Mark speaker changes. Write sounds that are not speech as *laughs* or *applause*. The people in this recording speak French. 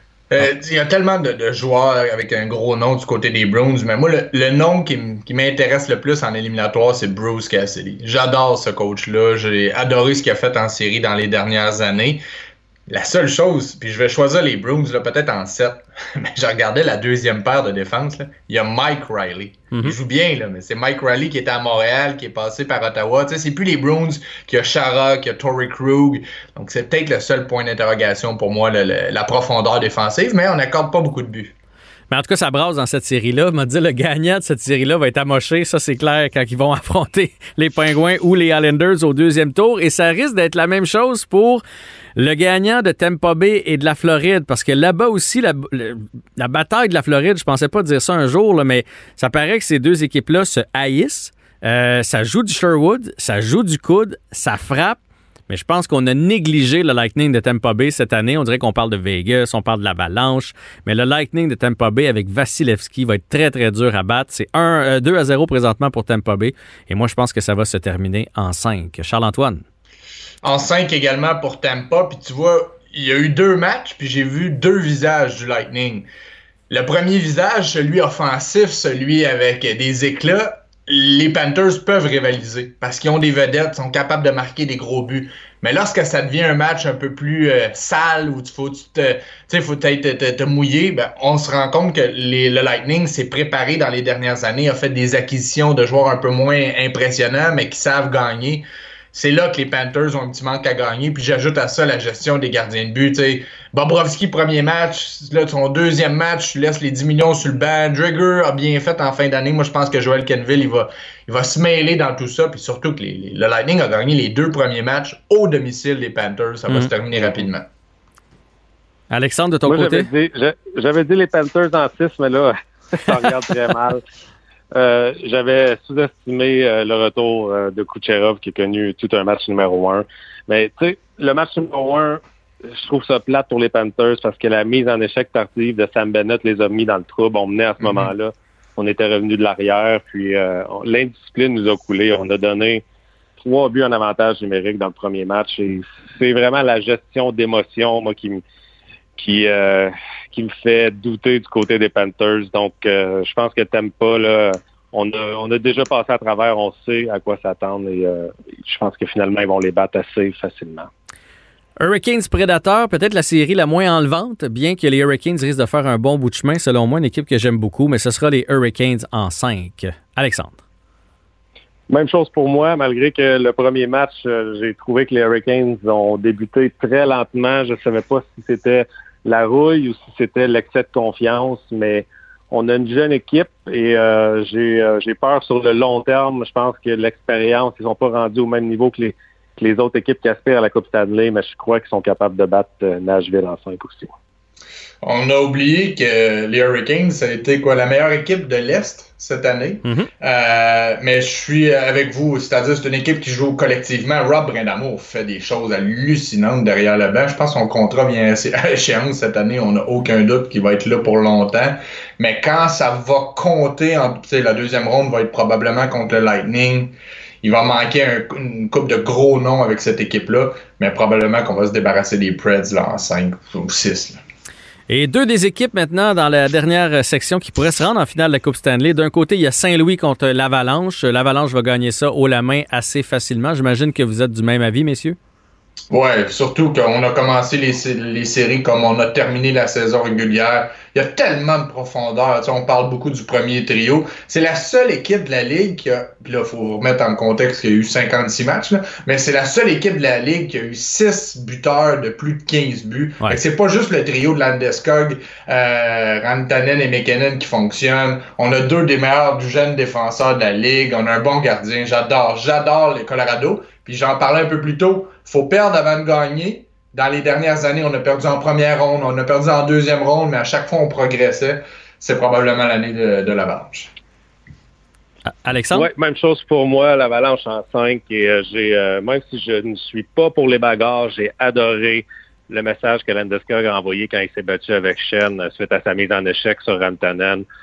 Speaker 1: Euh, Il y a tellement de, joueurs avec un gros nom du côté des Bruins, mais moi, le, le nom qui m'intéresse le plus en éliminatoire, c'est Bruce Cassidy. J'adore ce coach-là. J'ai adoré ce qu'il a fait en série dans les dernières années. La seule chose, puis je vais choisir les Bruins, là, peut-être en 7, *laughs* mais je regardais la deuxième paire de défense. là. Il y a Mike Riley. Il joue bien, là, mais c'est Mike Riley qui était à Montréal, qui est passé par Ottawa. Tu sais, c'est plus les Bruins qui a Chara, qui a Torrey Krug. Donc, c'est peut-être le seul point d'interrogation pour moi, le- le- la profondeur défensive, mais on n'accorde pas beaucoup de buts.
Speaker 2: Mais en tout cas, ça brasse dans cette série-là. m'a dit le gagnant de cette série-là va être amoché. Ça, c'est clair quand ils vont *laughs* affronter les Penguins ou les Islanders au deuxième tour. Et ça risque d'être la même chose pour le gagnant de Tampa Bay et de la Floride. Parce que là-bas aussi, la, le- la bataille de la Floride, je pensais pas dire ça un jour, mais ça paraît que ces deux équipes-là se haïssent. Euh, ça joue du Sherwood, ça joue du coude, ça frappe. Mais je pense qu'on a négligé le Lightning de Tampa Bay cette année. On dirait qu'on parle de Vegas, on parle de l'Avalanche. Mais le Lightning de Tampa Bay avec Vasilevski va être très, très dur à battre. C'est 1, euh, 2 à 0 présentement pour Tampa Bay. Et moi, je pense que ça va se terminer en 5. Charles-Antoine.
Speaker 1: En 5 également pour Tampa. Puis tu vois, il y a eu deux matchs, puis j'ai vu deux visages du Lightning. Le premier visage, celui offensif, celui avec des éclats, les Panthers peuvent rivaliser parce qu'ils ont des vedettes, sont capables de marquer des gros buts. Mais lorsque ça devient un match un peu plus euh, sale où il faut, tu te, faut te, mouiller, ben, on se rend compte que le Lightning s'est préparé dans les dernières années, a fait des acquisitions de joueurs un peu moins impressionnants, mais qui savent gagner c'est là que les Panthers ont un petit manque à gagner. Puis j'ajoute à ça la gestion des gardiens de but. sais. Bobrovski, premier match. Là, son deuxième match, tu laisses les 10 millions sur le banc. Drigger a bien fait en fin d'année. Moi, je pense que Joel Kenville, il va, il va se mêler dans tout ça. Puis surtout que les- les- le Lightning a gagné les deux premiers matchs au domicile des Panthers. Ça va
Speaker 2: Mhm.
Speaker 1: se terminer rapidement.
Speaker 2: Alexandre, de ton
Speaker 3: Moi,
Speaker 2: côté?
Speaker 3: j'avais dit, j'a- j'avais dit les Panthers en 6, mais là, *laughs* ça regarde très mal. *laughs* Euh, j'avais sous-estimé euh, le retour euh, de Kucherov qui a connu tout un match numéro un. Mais tu sais, le match numéro un, je trouve ça plate pour les Panthers parce que la mise en échec tardive de Sam Bennett les a mis dans le trouble. On menait à ce
Speaker 1: Mhm.
Speaker 3: moment-là. On était revenu de l'arrière, puis euh, l'indiscipline nous a coulé. On a donné trois buts en avantage numérique dans le premier match. Et c'est vraiment la gestion d'émotion, moi, qui qui euh, qui me fait douter du côté des Panthers. Donc, euh, je pense que t'aimes pas là. On a, on a déjà passé à travers, on sait à quoi s'attendre et euh, je pense que finalement ils vont les battre assez facilement.
Speaker 2: Hurricanes Predator, peut-être la série la moins enlevante, bien que les Hurricanes risquent de faire un bon bout de chemin. Selon moi, une équipe que j'aime beaucoup, mais ce sera les Hurricanes en 5. Alexandre.
Speaker 3: Même chose pour moi, malgré que le premier match, euh, j'ai trouvé que les Hurricanes ont débuté très lentement. Je ne savais pas si c'était la rouille ou si c'était l'excès de confiance, mais on a une jeune équipe et euh, j'ai euh, j'ai peur sur le long terme. Je pense que l'expérience, ils sont pas rendus au même niveau que les, que les autres équipes qui aspirent à la Coupe Stanley, mais je crois qu'ils sont capables de battre euh, Nashville en 5 aussi.
Speaker 1: On a oublié que les Hurricanes, ça a été quoi, la meilleure équipe de l'Est cette année.
Speaker 2: Mhm.
Speaker 1: Euh, mais je suis avec vous, c'est-à-dire c'est une équipe qui joue collectivement. Rob Brindamour fait des choses hallucinantes derrière le banc. Je pense que son contrat vient à échéance cette année. On n'a aucun doute qu'il va être là pour longtemps. Mais quand ça va compter, en, la deuxième ronde va être probablement contre le Lightning. Il va manquer un- une coupe de gros noms avec cette équipe-là, mais probablement qu'on va se débarrasser des Preds là, en 5 ou 6.
Speaker 2: Et deux des équipes maintenant dans la dernière section qui pourraient se rendre en finale de la Coupe Stanley. D'un côté, il y a Saint-Louis contre l'Avalanche. L'Avalanche va gagner ça haut la main assez facilement. J'imagine que vous êtes du même avis, messieurs?
Speaker 1: Ouais, surtout qu'on a commencé les, les, séries comme on a terminé la saison régulière. Il y a tellement de profondeur. Tu sais, on parle beaucoup du premier trio. C'est la seule équipe de la Ligue qui a. Puis là, il faut remettre en contexte qu'il y a eu 56 matchs, là, mais c'est la seule équipe de la Ligue qui a eu 6 buteurs de plus de 15 buts.
Speaker 2: Ouais.
Speaker 1: C'est pas juste le trio de Landeskog, euh, Rantanen et McKinnon qui fonctionnent. On a deux des meilleurs du jeune défenseurs de la Ligue. On a un bon gardien. J'adore, j'adore les Colorado. Puis j'en parlais un peu plus tôt. Faut perdre avant de gagner. Dans les dernières années, on a perdu en première ronde, on a perdu en deuxième ronde, mais à chaque fois, on progressait. C'est probablement l'année de, de l'Avalanche.
Speaker 2: Alexandre?
Speaker 3: Oui, même chose pour moi, l'Avalanche en 5. Et euh, j'ai, euh, même si je ne suis pas pour les bagarres, j'ai adoré le message que Landeskog a envoyé quand il s'est battu avec Shen euh, suite à sa mise en échec sur Rantanen.